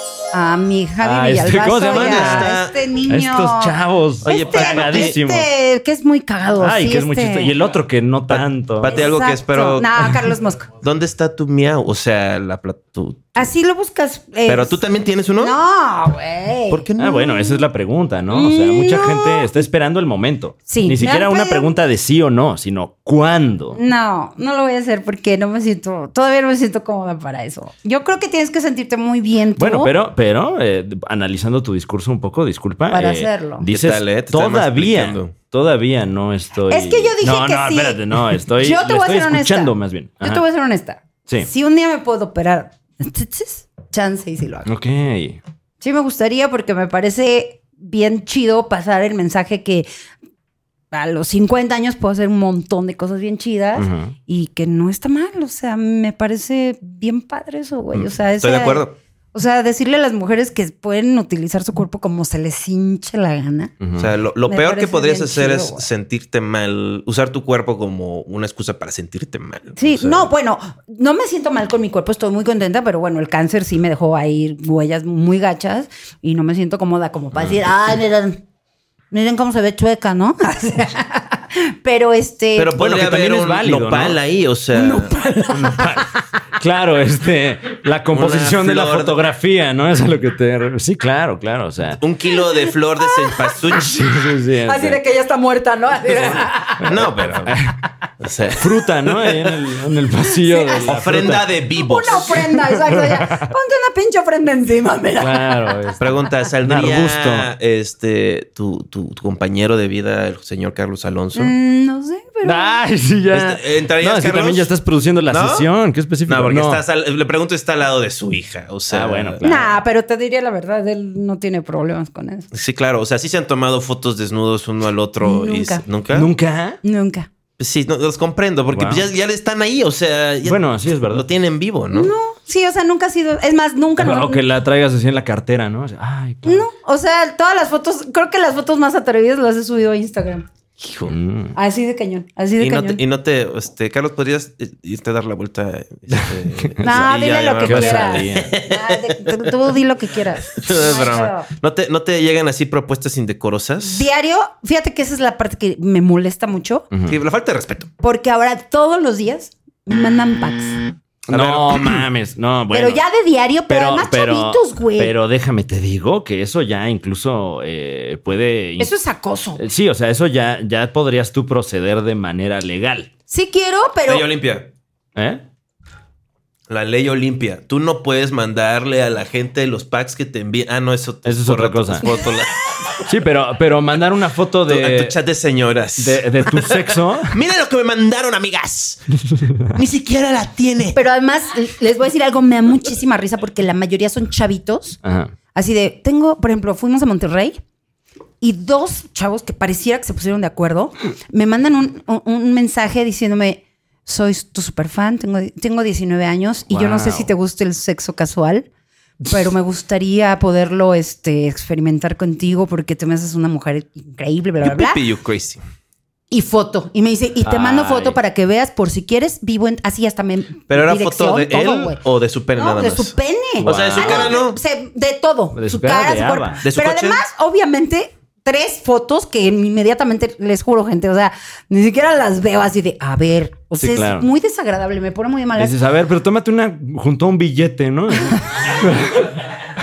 a mi Javi Ah, este, Villalbazo ¿cómo se y llama? a Está- este A niño. Estos chavos. Oye, este, pagadísimos. este que es muy cagado. Ay, sí, que es muy este. chiste. Y el otro que no tanto. Pati, algo que Exacto. espero- No, Carlos Mosco. ¿Dónde está tu miau? O sea, la... pla- tu- Así lo buscas. eh, Pero tú también tienes uno. No, güey. ¿Por qué no? Ah, bueno, esa es la pregunta, ¿no? O sea, mucha gente está esperando el momento. Sí. Ni Me siquiera han una pedido- pregunta de sí o no, sino cuándo. No, no lo voy a hacer porque no me siento, todavía no me siento cómoda para eso. Yo creo que tienes que sentirte muy bien tú. Bueno, pero, pero eh, analizando tu discurso un poco, disculpa. Para eh, hacerlo. Dices, ¿Qué tal, eh? Te estamos todavía, explicando. todavía no estoy. Es que yo dije no, que no, sí. espérate, no, estoy. Yo te lo voy a estoy ser honesta. escuchando más bien. Yo te voy a ser honesta. Sí. Si un día me puedo operar, tzitzis, chance y si lo hago. Ajá. Ok. Sí, me gustaría porque me parece bien chido pasar el mensaje que a los 50 años puedo hacer un montón de cosas bien chidas Ujú. y que no está mal. O sea, me parece bien padre eso, güey. O sea, Estoy esa- de acuerdo. O sea, decirle a las mujeres que pueden utilizar su cuerpo como se les hinche la gana. Ujú. O sea, lo, lo Me peor que parece podrías bien hacer chido, es güey. sentirte mal, usar tu cuerpo como una excusa para sentirte mal. Sí, O sea, no, bueno, no me siento mal con mi cuerpo, estoy muy contenta, pero bueno, el cáncer sí me dejó ahí huellas muy gachas y no me siento cómoda como para decir, Ah. ay, miren, miren cómo se ve chueca, ¿no? O sea, pero este, Pero Bueno, que podría también haber es un válido, nopal ¿no? ahí, o sea. Claro, este, la composición de la flor. fotografía, ¿no? Eso es a lo que te. Sí, claro, claro. O sea. Un kilo de flor de cempasúchil. pues, sí, este, sí, sí, o así sea. "Ah, de que ella está muerta, ¿no? Así de- No, pero. O sea, Fruta, ¿no? Ahí en el, en el pasillo de la ofrenda fruta. de vivos. Una ofrenda, exacto. ya. Ponte una pinche ofrenda encima, mira. Claro, este. es- Pregunta, Un ¿saldría arbusto. este, tu, tu- tu compañero de vida, el señor Carlos Alonso? Mm, no sé, pero. Ay, sí, ya. Este, ¿entrarías, no, es que Carlos? también ya estás produciendo la ¿No? sesión. Qué específico. No, porque estás al- le pregunto, está al lado de su hija. O sea, Ah, bueno, claro. Nah, pero te diría la verdad, él no tiene problemas con eso. Sí, claro. O sea, sí se han tomado fotos desnudos uno al otro. y- Nunca. ¿Nunca? ¿Nunca? Nunca. Pues Sí, no, los comprendo, porque Wow. pues, ya, ya están ahí. O sea, ya Bueno, sí, es verdad. Lo tienen vivo, ¿no? Sí, o sea, nunca ha sido. Es más, nunca nos- O que la traigas así en la cartera, ¿no? O sea, Ay, claro. No, o sea, todas las fotos, creo que las fotos más atrevidas las he subido a Instagram. Hijo. Mm. Así de cañón, así de Y no, cañón. te, y no te, este, Carlos, podrías eh, irte a dar la vuelta. Este, No, y dile ya lo que llamarme? quieras. Ah, de- tú, tú di lo que quieras. Es broma. Pero ¿No te, ¿No te llegan así propuestas indecorosas? Diario, fíjate que esa es la parte que me molesta mucho, Sí, la falta de respeto. porque ahora todos los días me mandan packs. A No mames, no, bueno. pero ya de diario, pero, además chavitos, güey. pero déjame te digo que eso ya incluso eh, puede. eh, Eso es acoso. Eh, Sí, o sea, eso ya, ya podrías tú proceder de manera legal. Sí quiero, pero Ley Olimpia. ¿Eh? La ley Olimpia. Tú no puedes mandarle a la gente los packs que te envían. Ah, no, eso, Eso es otra cosa. es otro lado. Sí, pero, pero mandar una foto Tu- a de, tu chat de señoras. de, de tu sexo. Mira lo que me mandaron, amigas. Ni siquiera la tiene. pero además les voy a decir algo, me da muchísima risa porque la mayoría son chavitos. Ajá. Así de, tengo, por ejemplo, fuimos a Monterrey y dos chavos que pareciera que se pusieron de acuerdo me mandan un, un- un mensaje diciéndome, soy tu superfan, tengo, tengo 19 años y yo no sé Wow. si te gusta el sexo casual, pero me gustaría poderlo este, experimentar contigo porque te me haces una mujer increíble, bla, bla, bla. Pipi, you crazy. Y foto. Y me dice, y te mando Ay. foto para que veas por si quieres, vivo en, así hasta me... Pero era dirección, foto de él todo, güey. o de su pene No, nada de más. su pene. O sea, de su Ah, cara no. de- se- de todo. De su su, cara, cara, de su Ava. cuerpo. De su Pero coche. además, obviamente, tres fotos que inmediatamente les juro, gente. O sea, ni siquiera las veo así de, a ver. O Sí, sea, claro. es muy desagradable. Me pone muy mal. Dices, a ver, pero tómate una junto a un billete, ¿no?